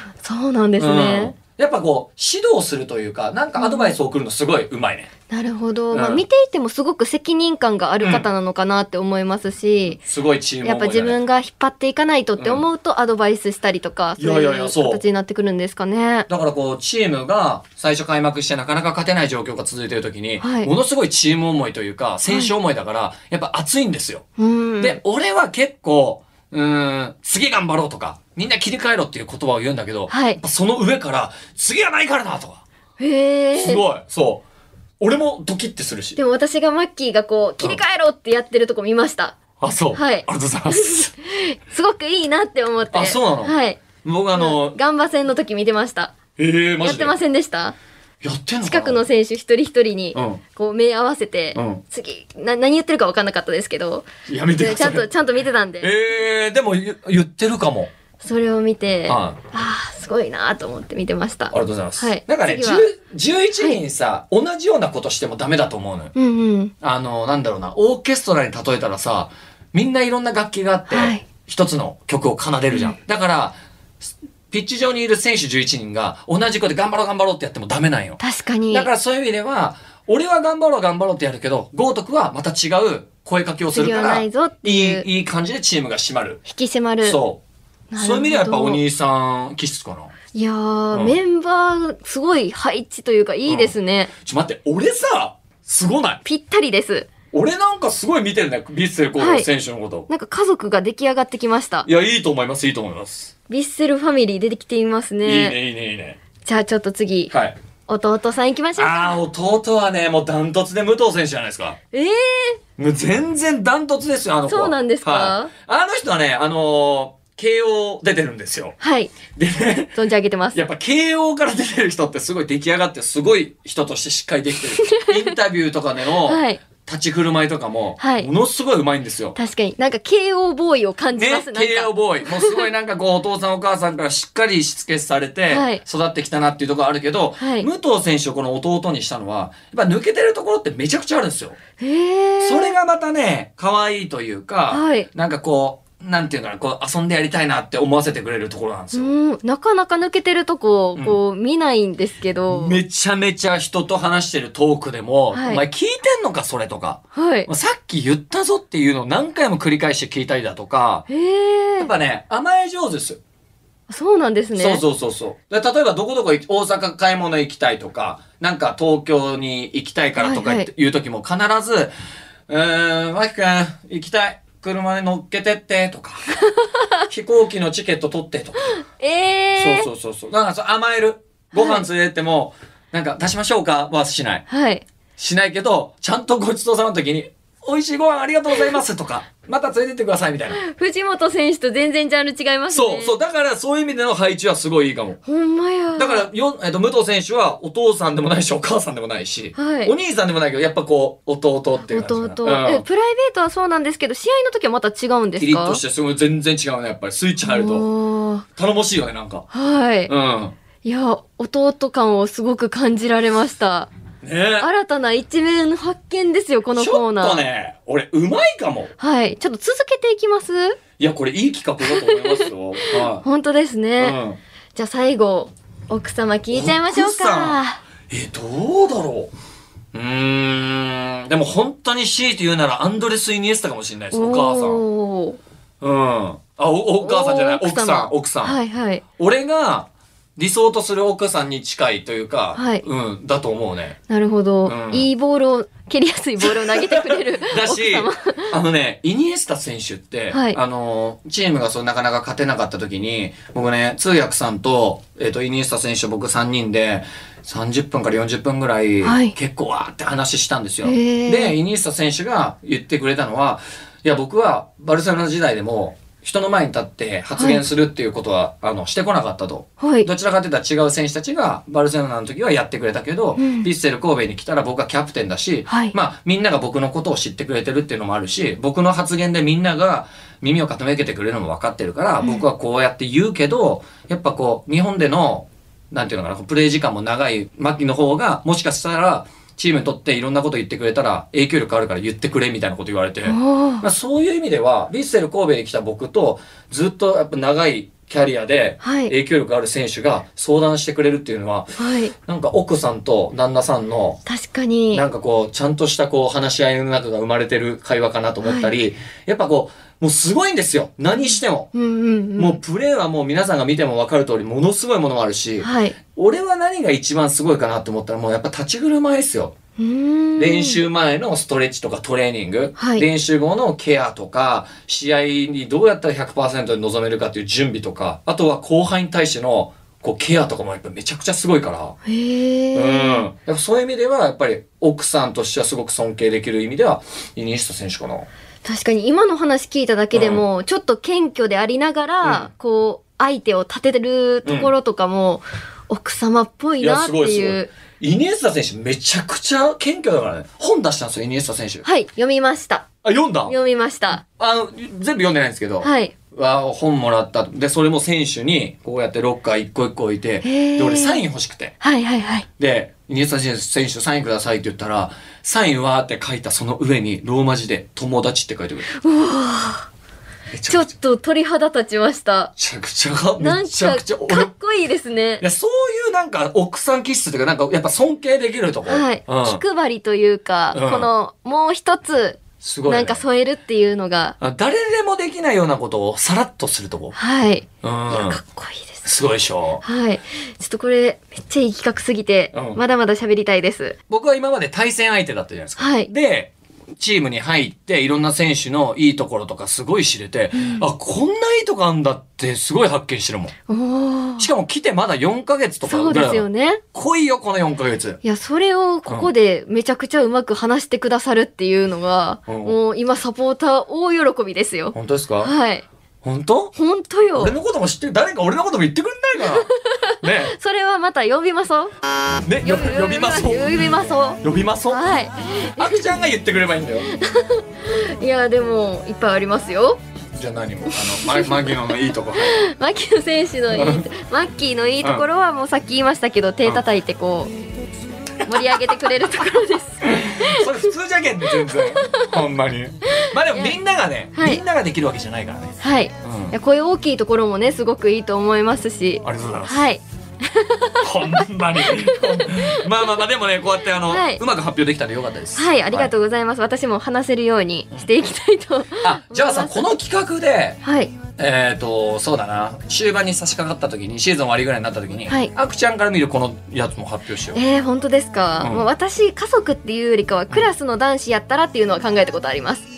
そうなんですうんね。。やっぱこう、指導するというか、なんかアドバイスを送るのすごいうまいね。なるほど。うんまあ、見ていてもすごく責任感がある方なのかなって思いますし、すごいチームやっぱ思い自だね。分が引っ張っていかないとって思うとアドバイスしたりとか、いそやういいやいうやそう形になってくるんですかね。だからこう、チームが最初開幕してなかなか勝てない状況が続いている時に、はいものすごいチーム思いというか、選手思いだから、やっぱ熱いんですよ。うん。で、俺は結構、うーん、次頑張ろうとか、みんな切り替えろっていう言葉を言うんだけど、はいやっぱその上から、次はないからなとか、へすえ。ごい、そう。俺もドキッてするし。でも私がマッキーがこう、切り替えろってやってるとこ見ました。あ、そう。はいありがとうござい ます。すごくいいなって思って。あそうなのはい。僕あの、ガンバ戦の時見てました。えー、マやジってで。ませんでしたやってんのかな近くの選手一人一人にうん、こう目合わせて、うん次な、何言ってるか分かんなかったですけど、やめてくだちゃさんと、い。ちゃんと見てたんで、えー、でも言言ってるかも。それを見て、あはいあ、すごいなと思って見てましたありが。とうございます。はいなんかね、次は10 11人さ、同じようなことしてもダメだと思うのよ。うんうん。あの、なんだろうな、オーケストラに例えたらさ、みんないろんな楽器があって、はい一つの曲を奏でるじゃん。だから、ピッチ上にいる選手11人が同じことで頑張ろう頑張ろうってやってもダメなんよ。確かに。だからそういう意味では、俺は頑張ろう頑張ろうってやるけど、豪徳はまた違う声かけをする次かはら、ないいぞっていうい、いい感じでチームが締まる。引き締まる。そう。なるほどそういう意味ではやっぱお兄さん気質かな。いやー、うんメンバー、すごい配置というか、いいですね。ちょ、待って、俺さ、すごない。ぴったりです。俺なんかすごい見てるね、ビッセル神戸選手のこと。なんか家族が出来上がってきましたい、。や、いいと思います、いいと思います。ヴィッセルファミリー出てきていますね。いいね、いいね、いいね。じゃあちょっと次、はい。弟さん行きましょう。ああ、弟はね、もうダントツで武藤選手じゃないですか。ええもう全然ダントツですよ、あの子はそうなんですかはいあの人はね、あのー慶応出てるんですよ。はい。で ね、存じ上げてます。やっぱ慶応から出てる人ってすごい出来上がって、すごい人としてしっかりで きてる。インタビューとかでのはい。立ち振る舞いとかも、はいものすごい上手いんですよ。確かに。なんか KO ボーイを感じねます。、なん慶応か。ボーイ。もうすごいなんかこう、お父さんお母さんからしっかりしつけされはいて、育ってきたなっていうところあるけど、はい武藤選手をこの弟にしたのは、やっぱ抜けてるところってめちゃくちゃあるんですよ。ええそれがまたね、可愛いというか、はいなんかこう、なんていうのかな、こう遊んでやりたいなって思わせてくれるところなんですよ。うん、なかなか抜けてるとこうん、こう、見ないんですけど。めちゃめちゃ人と話してるトークでも、はいお前聞いてんのかそれとか。はい。さっき言ったぞっていうのを何回も繰り返して聞いたりだとか、ええやっぱね、甘え上手ですよ。そうなんですね。そうそうそうそう。で例えばどこどこ行き大阪買い物行きたいとか、なんか東京に行きたいからとかはい言はっいていう時も必ず、うーん、マキ君行きたい。車に乗っけてって とか、飛行機のチケット取ってとか、ええそうそうそうそう。だからそう甘える。ご飯連れてっても、なんか出しましょうかはしない。はい。しないけど、ちゃんとごちそうさまの時に、美味しいご飯ありがとうございますとか、また連れてってくださいみたいな。藤本選手と全然ジャンル違いますね。そうそう。う。だからそういう意味での配置はすごいいいかも。ほんまや。だから、よ、えっと、武藤選手はお父さんでもないし、お母さんでもないし、はいお兄さんでもないけど、やっぱこう、弟っていう感じ弟、かな。うえんプライベートはそうなんですけど試合の時はまた違うんですかキリッとして、すごい全然違うね、やっぱり。スイッチ入ると。おー頼もしいよね、なんか。はい、うん。いや弟感をすごく感じられましたね新たな一面発見ですよこのちょコーっナーとね、俺、うまいかも。はいちょっと続けていきますいや、これ、いい企画だと思いま すよ。は本当ですい。うね、ん。じゃあ最後奥様聞いちゃいましょう奥さんかえ、どうだろう。うーん。でも、本当に強いて言うなら、アンドレス・イニエスタかもしれないです、お母さん。うん。おーあ、お、お母さんじゃない、おー奥さん、奥さん。はいはい俺が理想とする奥さんに近いというか、はいうん、だと思 うね。なるほど、うんいいボールを蹴りやすいボールを投げてくれる だ奥し様、あのね、イニエスタ選手って、はいあの、チームがそうなかなか勝てなかった時に、僕ね、通訳さんと、えっ、と、イニエスタ選手僕3人で、30分から40分ぐらい、はい結構わーって話したんですよ。へーで、イニエスタ選手が言ってくれたのは、いや、僕はバルセロナ時代でも、人の前に立って発言するっていうことは、あの、してこなかったと。はいどちらかというと違う選手たちがバルセロナの時はやってくれたけど、うんヴィッセル神戸に来たら僕はキャプテンだし、はいまあみんなが僕のことを知ってくれてるっていうのもあるし、僕の発言でみんなが耳を傾けてくれるのも分かってるから、僕はこうやって言うけど、やっぱこう日本での、なんていうのかな、プレイ時間も長い牧の方がもしかしたらチームにとっていろんなこと言ってくれたら影響力あるから言ってくれみたいなこと言われて、おーまあ、そういう意味では、ヴィッセル神戸に来た僕と、ずっとやっぱ長いキャリアで、はい影響力ある選手が相談してくれるっていうのは、はいなんか奥さんと旦那さんの、確かになんかこう、ちゃんとしたこう、話し合いの中が生まれてる会話かなと思ったり、やっぱこう、もうすごいんですよ。何しても。うんうんうんもうプレーはもう皆さんが見ても分かる通り、ものすごいものもあるし、はい俺は何が一番すごいかなと思ったら、もうやっぱ立ち振る舞いですよ。練練習前のストレッチとかトレーニング、はい練習後のケアとか、試合にどうやったら100%に臨めるかという準備とか、あとは後輩に対してのこうケアとかもやっぱめちゃくちゃすごいから、へうん。え、やっぱそういう意味では、やっぱり奥さんとしてはすごく尊敬できる意味では、イニエスタ選手かな。確かに今の話聞いただけでも、ちょっと謙虚でありながら、うんこう相手を立てるところとかも、奥様っぽいなっていやすごいいすうイニエスタ選手めちゃくちゃ謙虚だからね。本出したんですよ、イニエスタ選手。あ、はい読みました読んだ読みましたあの、全部読んでないんですけど、はいは本もらった。で、それも選手に、こうやってロッカー一個一個置いへて、ーで、俺サイン欲しくて。はいはいはい。で、イニエスタ選手サインくださいって言ったら、サインはって書いたその上に、ローマ字で、友達って書いてくれる。めちちょゃくっと鳥肌立ちました。ちゃ、めちゃくちゃ、なんめちゃか、くちゃ、か俺、いっこいいですね。や、そういうなんか、奥さん気質というか、なんか、やっぱ尊敬できるとこ。はい。うん気配りというか、うんこの、もう一つ、すごい、ね。なんか添えるっていうのが、あ誰でもできないようなことをさらっとするとこ。はい。いうやんか。っこいいです。すごいでしょ。はい。ちょっとこれ、めっちゃいい企画すぎて、うんまだまだ喋りたいです。僕は今まで対戦相手だったじゃないですか。はいで、チームに入っていろんな選手のいいところとかすごい知れて、あ、こんないいとこあんだってすごい発見してるもん。おーしかも来てまだ4ヶ月とかそうぐでらいすよね。濃いよ、この4ヶ月。いや、それをここでめちゃくちゃうまく話してくださるっていうのが、うんもう今サポーター大喜びですよ。本当ですかはい。本当ほんとよ俺。のことも知ってる。誰か俺のことも言ってくんないかな。ねそれはまた呼びましょう。ね、よ呼びましょう。呼びましょ呼びましう。ょう。はい。あきちゃんが言ってくればいいんだよ。いや、でも、いっぱいありますよ。じゃあ何も、あ の、ママギノのいいとこ。マッキーの選手のいい、マッキーのいいところはもうさっき言いましたけど、手叩いてこう、盛り上げてくれるところです。それ普通じゃけんね 全然ほんまにまあでもみんながね、はいみんなができるわけじゃないからね、はい。いうん、ありや、こういう大きいところもね、すごくいいと思いますし。がとうございます、はい。ほん まにまあまあまあでもねこうやってあの、はいうまく発表できたんでよかったですはい、ありがとうございます。私も話せるようにしていきたいと。あじゃあさこの企画で はい。えっ、ー、とそうだな終盤に差し掛かった時にシーズン終わりぐらいになった時に、はいあくちゃんから見るこのやつも発表しようえー、本当ですか、うんもう私家族っていうよりかはクラスの男子やったらっていうのは考えたことあります